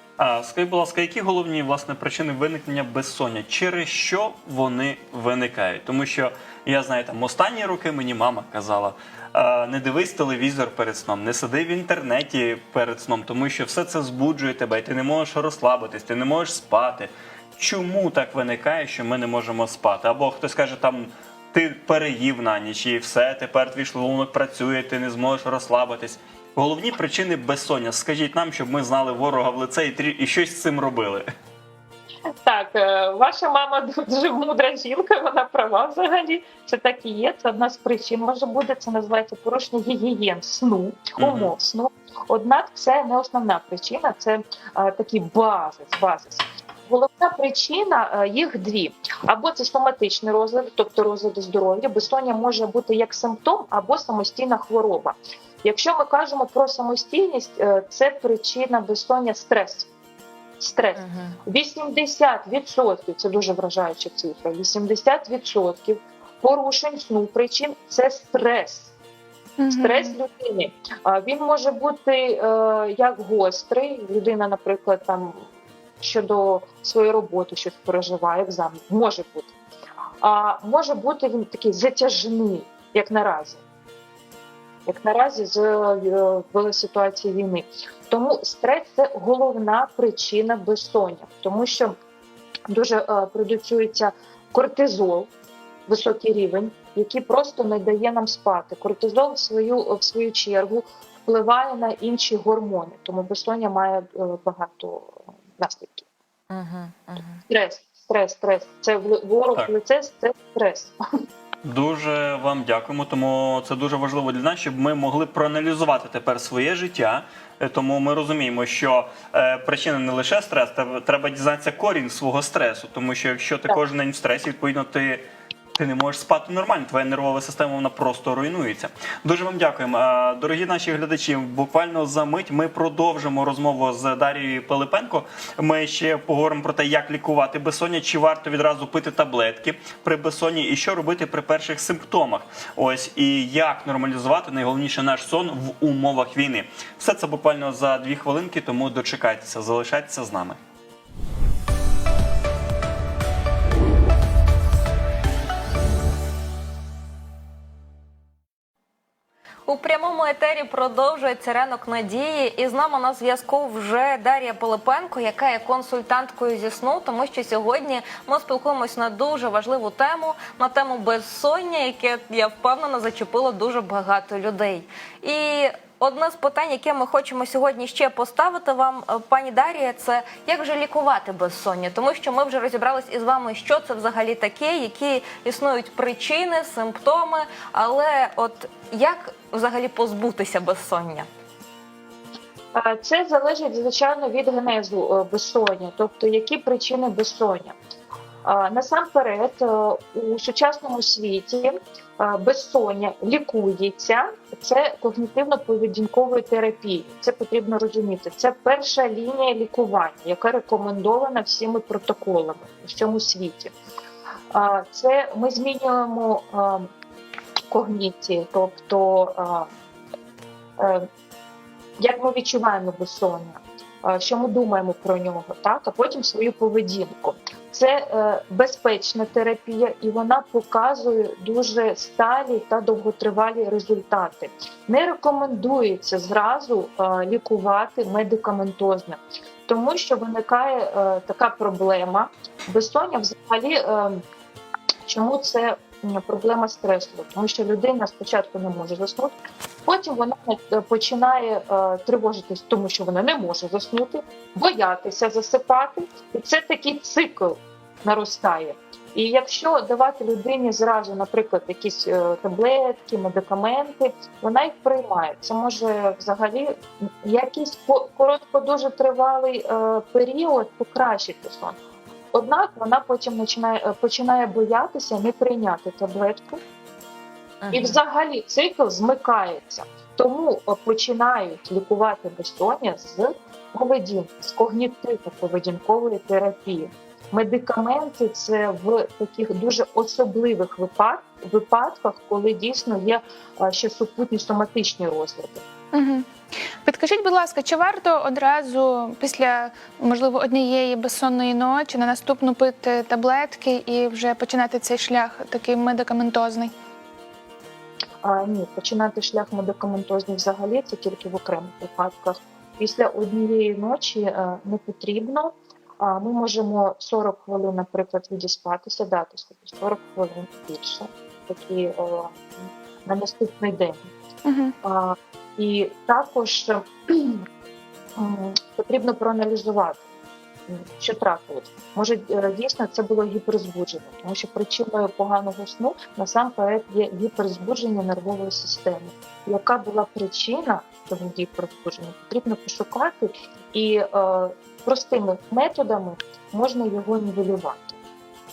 А скажіть, будь ласка, які головні власне причини виникнення безсоння? Через що вони виникають? Тому що я знаю, там останні роки мені мама казала: не дивись телевізор перед сном, не сиди в інтернеті перед сном, тому що все це збуджує тебе, і ти не можеш розслабитись, ти не можеш спати. Чому так виникає, що ми не можемо спати? Або хтось каже, там ти переїв на ніч і все, тепер твій шлунок працює, ти не зможеш розслабитись. Головні причини безсоння. Скажіть нам, щоб ми знали ворога в лице і, трі- і щось з цим робили. Так, е, ваша мама дуже мудра жінка, вона права взагалі. Це так і є. Це одна з причин може бути. Це називається порушення гігієн сну, Мгм. умов сну. Однак це не основна причина, це е, такий базис. базис. Головна причина е, їх дві: або це соматичний розлад, тобто розлади здоров'я. Безсоння може бути як симптом, або самостійна хвороба. Якщо ми кажемо про самостійність, е, це причина безсоння стрес. Стрес. Мгм. 80% це дуже вражаюча цифра. 80% порушень сну причин це стрес. Стрес людини. А, Він може бути е, як гострий. Людина, наприклад, там щодо своєї роботи щось переживає, екзамен. Може бути. А може бути він такий затяжний, як наразі. Як наразі з е, в ситуації війни. Тому стрес це головна причина безсоння, тому що дуже е, продуцюється кортизол, високий рівень, який просто не дає нам спати. Кортизол в свою в свою чергу впливає на інші гормони, тому безсоння має е, багато наслідків. Мгм. Мгм. Стрес, стрес, стрес. Це в- ворог в лице, це стрес. Дуже вам дякуємо. Тому це дуже важливо для нас, щоб ми могли проаналізувати тепер своє життя. Е, Тому ми розуміємо, що е, причина не лише стрес, треба, треба дізнатися корінь свого стресу. Тому що якщо ти Так. кожен день в стресі, відповідно, ти. Ти не можеш спати нормально, твоя нервова система вона просто руйнується. Дуже вам дякуємо. Дорогі наші глядачі, буквально за мить ми продовжимо розмову з Дарією Пилипенко. Ми ще поговоримо про те, як лікувати безсоння, чи варто відразу пити таблетки при безсонні, і що робити при перших симптомах. Ось і як нормалізувати найголовніше наш сон в умовах війни. Все це буквально за дві хвилинки, тому дочекайтеся, залишайтеся з нами. У прямому етері продовжується ранок надії, і з нами на зв'язку вже Дар'я Пилипенко, яка є консультанткою зі сну, тому що сьогодні ми спілкуємось на дуже важливу тему на тему безсоння, яке я впевнена зачепило дуже багато людей. І одне з питань, яке ми хочемо сьогодні ще поставити вам, е, пані Дар'я, це як же лікувати безсоння, тому що ми вже розібрались із вами, що це взагалі таке, які існують причини, симптоми, але от як взагалі позбутися безсоння? Це залежить звичайно від генезу е, безсоння, тобто які причини безсоння. Насамперед, е, у сучасному світі е, безсоння лікується. Це когнітивно-поведінковою терапією. Це потрібно розуміти. Це перша лінія лікування, яка рекомендована всіми протоколами у всьому світі. Це ми змінюємо е, когніції, тобто як ми відчуваємо безсоння, що ми думаємо про нього, так а потім свою поведінку. Це е, безпечна терапія, і вона показує дуже сталі та довготривалі результати. Не рекомендується зразу е, лікувати медикаментозно, тому що виникає е, така проблема. Безсоння взагалі, чому це проблема стресу? Тому що людина спочатку не може заснути, Потім вона починає е, тривожитись, тому що вона не може заснути, боятися засипати, і це такий цикл наростає. І якщо давати людині зразу, наприклад, якісь е, таблетки, медикаменти, вона їх приймає. Це може взагалі якийсь коротко дуже тривалий е, період покращити сон. Однак вона потім починає, е, починає боятися не прийняти таблетку, і взагалі цикл змикається. Тому починають лікувати безсоння з поведінки, з когнітивно-поведінкової терапії. Медикаменти це в таких дуже особливих випадках, коли дійсно є ще супутні соматичні розлади. Угу. Підкажіть, будь ласка, чи варто одразу після можливо однієї безсонної ночі на наступну пити таблетки і вже починати цей шлях такий медикаментозний? А, ні, починати шлях медикаментозний взагалі це тільки в окремих випадках. Після однієї ночі е, не потрібно. А, ми можемо 40 хвилин, наприклад, відіспатися, дати собі 40 хвилин більше, такі о, на наступний день. Угу. А, і також потрібно проаналізувати, що трапилось. Може, е, дійсно це було гіперзбудження, тому що причиною поганого сну насамперед є гіперзбудження нервової системи. Яка була причина того гіперзбудження? Потрібно пошукати і е, простими методами можна його нівелювати.